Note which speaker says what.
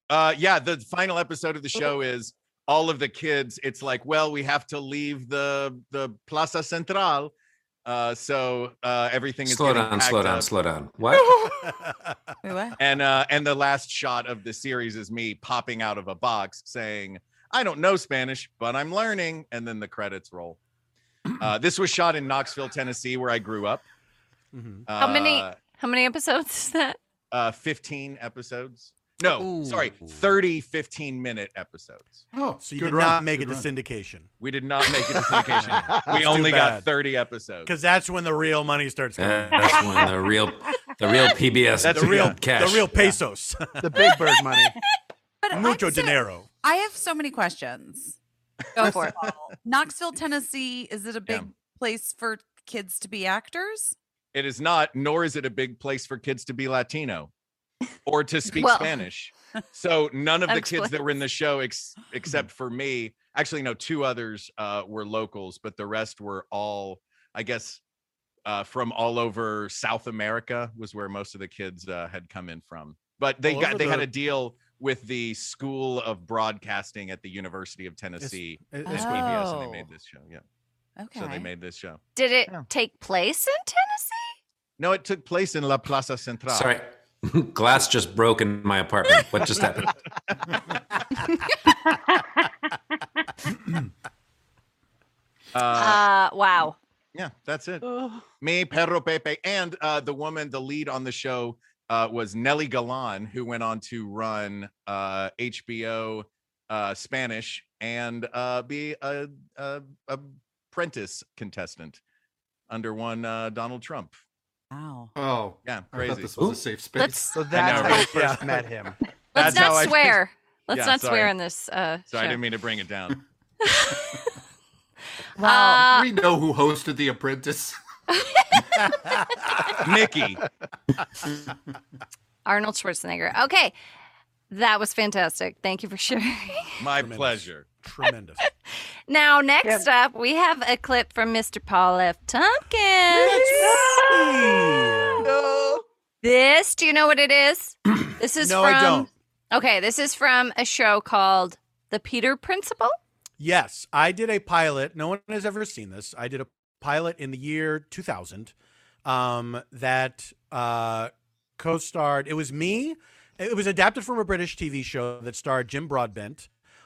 Speaker 1: Uh, yeah, the final episode of the show is all of the kids. It's like, well, we have to leave the the Plaza Central, uh, so uh, everything is
Speaker 2: Slow
Speaker 1: getting
Speaker 2: down, slow
Speaker 1: packed
Speaker 2: down,
Speaker 1: up.
Speaker 2: slow down. What?
Speaker 1: And uh, and the last shot of the series is me popping out of a box saying, "I don't know Spanish, but I'm learning," and then the credits roll. Uh, this was shot in Knoxville, Tennessee, where I grew up.
Speaker 3: how many
Speaker 1: Uh,
Speaker 3: how many episodes is that?
Speaker 1: Uh, 15 episodes. No, sorry, 30 15 minute episodes.
Speaker 4: Oh,
Speaker 5: so you
Speaker 1: good
Speaker 5: did not
Speaker 1: run,
Speaker 5: make it
Speaker 1: good
Speaker 5: to
Speaker 1: run.
Speaker 5: syndication
Speaker 1: We did not make it to syndication. we
Speaker 5: It's
Speaker 1: only
Speaker 5: too
Speaker 1: got
Speaker 5: bad.
Speaker 1: 30 episodes.
Speaker 5: because that's when the real money starts.
Speaker 2: Uh, that's when the real, the real PBS.
Speaker 5: That's the real
Speaker 2: cash.
Speaker 5: the real pesos.
Speaker 6: The big bird money.
Speaker 5: Mucho dinero.
Speaker 7: I have so many questions.
Speaker 3: Go for it.
Speaker 7: Knoxville, Tennessee, is it a big place for kids to be actors?
Speaker 1: It is not, nor is it a big place for kids to be Latino or to speak
Speaker 7: Well-
Speaker 1: Spanish. So none of
Speaker 7: That
Speaker 1: the kids that were in the show, ex- except for me, actually, no, two others uh, were locals, but the rest were all, I guess, uh, from all over South America was where most of the kids uh, had come in from. But they
Speaker 5: All
Speaker 1: got
Speaker 5: over
Speaker 1: they had
Speaker 5: the-
Speaker 1: a deal with the School of Broadcasting at the University of Tennessee,
Speaker 5: it-
Speaker 1: with
Speaker 5: it's-
Speaker 1: PBS, and
Speaker 5: Oh.
Speaker 1: they made this show. Yeah, so they made this show.
Speaker 3: Did it take place in Tennessee?
Speaker 1: No, it took place in La Plaza Central.
Speaker 2: Sorry, glass just broke in my apartment. What just happened?
Speaker 1: Uh,
Speaker 3: Uh, wow.
Speaker 1: yeah, that's it. Me, Pedro Pepe, and uh, the woman, the lead on the show uh, was Nelly Galan, who went on to run uh, HBO uh, Spanish and uh, be a, a, a apprentice contestant under one uh, Donald Trump.
Speaker 7: Wow.
Speaker 4: Oh,
Speaker 1: yeah,
Speaker 4: I thought
Speaker 1: crazy.
Speaker 4: this was a safe space.
Speaker 3: Let's- So
Speaker 6: that's how I first met him. Let's
Speaker 3: Let's
Speaker 1: how I
Speaker 3: not
Speaker 1: first-
Speaker 3: swear. Let's
Speaker 1: Yeah,
Speaker 3: not swear
Speaker 1: sorry.
Speaker 3: in this. Uh,
Speaker 1: Sorry, I
Speaker 3: show.
Speaker 1: didn't mean to bring it down.
Speaker 3: Uh,
Speaker 4: we know who hosted The Apprentice.
Speaker 1: Nikki.
Speaker 3: Arnold Schwarzenegger. Okay. That was fantastic. Thank you for sharing.
Speaker 1: My pleasure.
Speaker 5: Tremendous.
Speaker 3: Now, next up, we have a clip from Mr. Paul F. Tompkins. This, do you know what it is? This is
Speaker 5: No,
Speaker 3: from.
Speaker 5: I don't.
Speaker 3: Okay, this is from a show called The Peter Principle.
Speaker 5: Yes, I did a pilot. No one has ever seen this. I did a pilot in the year 2000 um, that uh, co starred. It was me. It was adapted from a British TV show that starred Jim Broadbent.